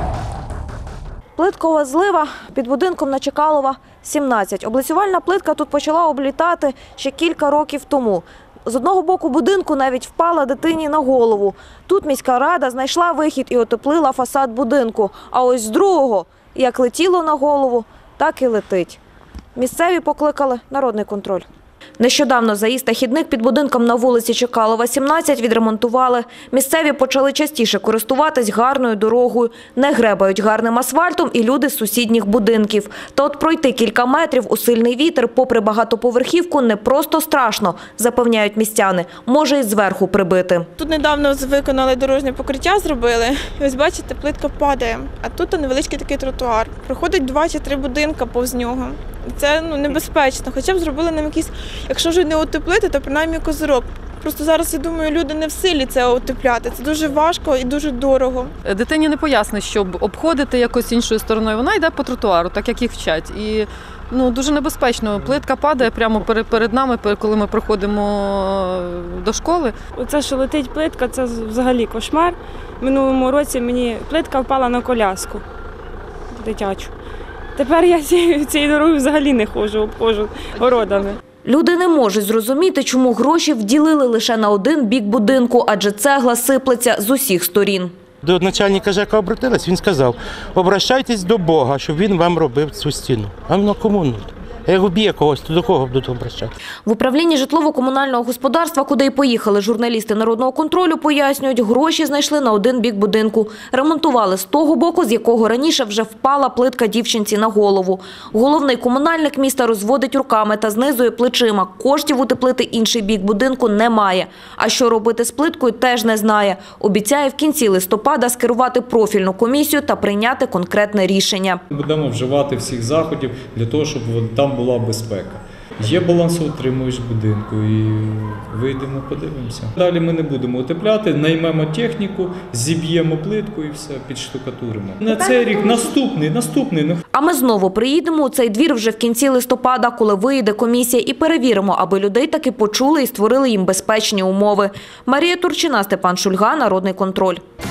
Плиткова злива під будинком на Чекалова 17. Облицювальна плитка тут почала облітати ще кілька років тому. З одного боку будинку навіть впала дитині на голову. Тут міська рада знайшла вихід і отеплила фасад будинку. А ось з другого, як летіло на голову, так і летить. Місцеві покликали народний контроль. Нещодавно заїзд та хідник під будинком на вулиці Чекалова, 17 відремонтували. Місцеві почали частіше користуватись гарною дорогою, не гребають гарним асфальтом і люди з сусідніх будинків. Та от пройти кілька метрів у сильний вітер, попри багатоповерхівку, не просто страшно, запевняють містяни. Може і зверху прибити. Тут недавно виконали дорожнє покриття, зробили. І ось бачите, плитка падає. А тут невеличкий такий тротуар. Проходить два чи три будинка повз нього. Це ну, небезпечно. Хоча б зробили нам якийсь, якщо вже не утеплити, то принаймні козирок. Просто зараз я думаю, люди не в силі це утепляти. Це дуже важко і дуже дорого. Дитині не поясниш, щоб обходити якось іншою стороною. Вона йде по тротуару, так як їх вчать. І ну, дуже небезпечно. Плитка падає прямо перед, перед нами, коли ми приходимо до школи. Оце, що летить плитка, це взагалі кошмар. Минулому році мені плитка впала на коляску дитячу. Тепер я цією цією дорогою взагалі не ходжу, обходжу городами. Люди не можуть зрозуміти, чому гроші вділили лише на один бік будинку, адже цегла сиплеться з усіх сторін. До начальника ЖЕКа обратилась, він сказав, обращайтесь до Бога, щоб він вам робив цю стіну. А воно кому нужно? Я вб'є когось, то до кого будуть обращати? В управлінні житлово-комунального господарства, куди й поїхали журналісти народного контролю, пояснюють, гроші знайшли на один бік будинку. Ремонтували з того боку, з якого раніше вже впала плитка дівчинці на голову. Головний комунальник міста розводить руками та знизує плечима. Коштів утеплити інший бік будинку немає. А що робити з плиткою, теж не знає. Обіцяє в кінці листопада скерувати профільну комісію та прийняти конкретне рішення. Будемо вживати всіх заходів для того, щоб там була безпека. Є балансоутримувач будинку і вийдемо, подивимося. Далі ми не будемо утепляти, наймемо техніку, зіб'ємо плитку і все, підштукатуримо. На цей рік наступний, наступний. Ну А ми знову приїдемо у цей двір вже в кінці листопада, коли виїде комісія, і перевіримо, аби людей таки почули і створили їм безпечні умови. Марія Турчина, Степан Шульга, Народний контроль.